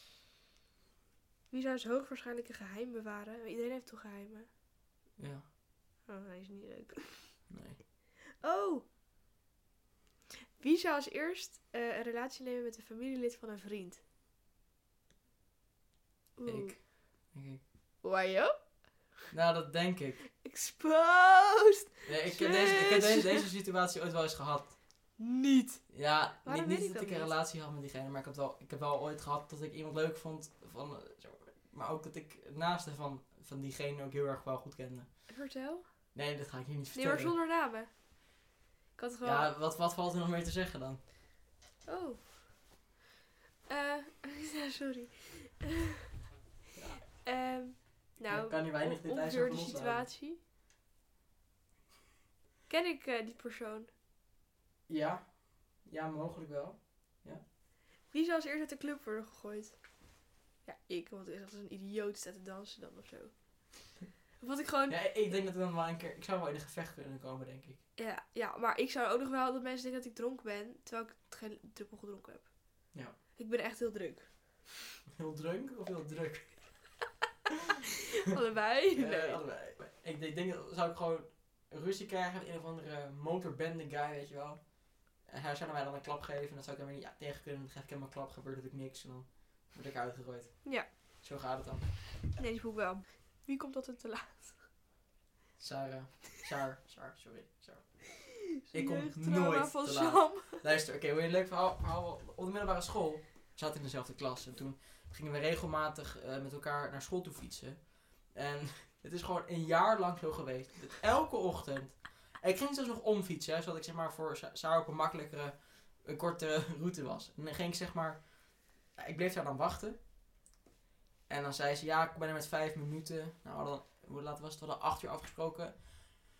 Wie zou als hoogwaarschijnlijk een geheim bewaren? Maar Iedereen heeft toch geheimen? Ja, Oh, hij is niet leuk. nee. Oh! Wie zou als eerst eh, een relatie nemen met een familielid van een vriend? Oeh. Ik. Denk ik. Why yo? Nou, dat denk ik. Exposed! Nee, ik heb, deze, ik heb Yes. deze, deze situatie ooit wel eens gehad. Niet! Ja, Waarom niet, weet niet ik dat dat ik een niet? relatie had met diegene, maar ik heb, wel, ik heb wel ooit gehad dat ik iemand leuk vond. Van, eh, zo, maar ook dat ik het naaste van, van diegene ook heel erg wel goed kende. Vertel. Nee, dat ga ik hier niet Nee, maar vertellen. zonder namen. Ik had gewoon... ja, wat, wat valt er nog meer te zeggen dan? Oh. Eh, ja, sorry. Ehm, nou, Ik kan hier weinig on- details ongeveer over de loslaten. situatie. Ken ik eh, die persoon? Ja. Ja, mogelijk wel. Wie zou als eerst uit de club worden gegooid? Ja, ik, want ik als een idioot staat te dansen dan of zo. Wat ik gewoon... Ja, ik denk dat we dan wel een keer... Ik zou wel in een gevecht kunnen komen, denk ik. Ja, ja, maar ik zou ook nog wel dat mensen denken dat ik dronken ben, terwijl ik het geen druppel gedronken heb. Ja. Ik ben echt heel druk. Heel drunk of heel druk? Allebei? Eh, Nee. allebei. ik, denk- ik denk dat zou ik gewoon ruzie krijgen met een of andere motorbende guy, weet je wel. En hij zou mij dan een klap geven en dan zou ik hem weer niet tegen kunnen. Dan geef ik hem een klap, gebeurt natuurlijk niks en dan word ik uitgegooid. Ja. Zo gaat het dan. nee, die boek wel. Wie komt altijd te laat? Sarah. Saar. Saar, sorry. Saar. Zijn kom jeugdtrauma nooit van te laat. Sam. Luister, oké, wil je een leuk verhaal, verhaal? Op de middelbare school zaten in dezelfde klas. En toen gingen we regelmatig eh, met elkaar naar school toe fietsen. En het is gewoon een jaar lang zo geweest. Dat Elke ochtend. En ik ging zelfs nog omfietsen, hè, zodat ik zeg maar voor Sa- Sarah ook een makkelijkere, een korte route was. En dan ging ik zeg maar, ik bleef daar dan wachten. En dan zei ze, ja, ik ben er met vijf minuten. Nou, we hadden, hoe laat was het? We hadden acht uur afgesproken.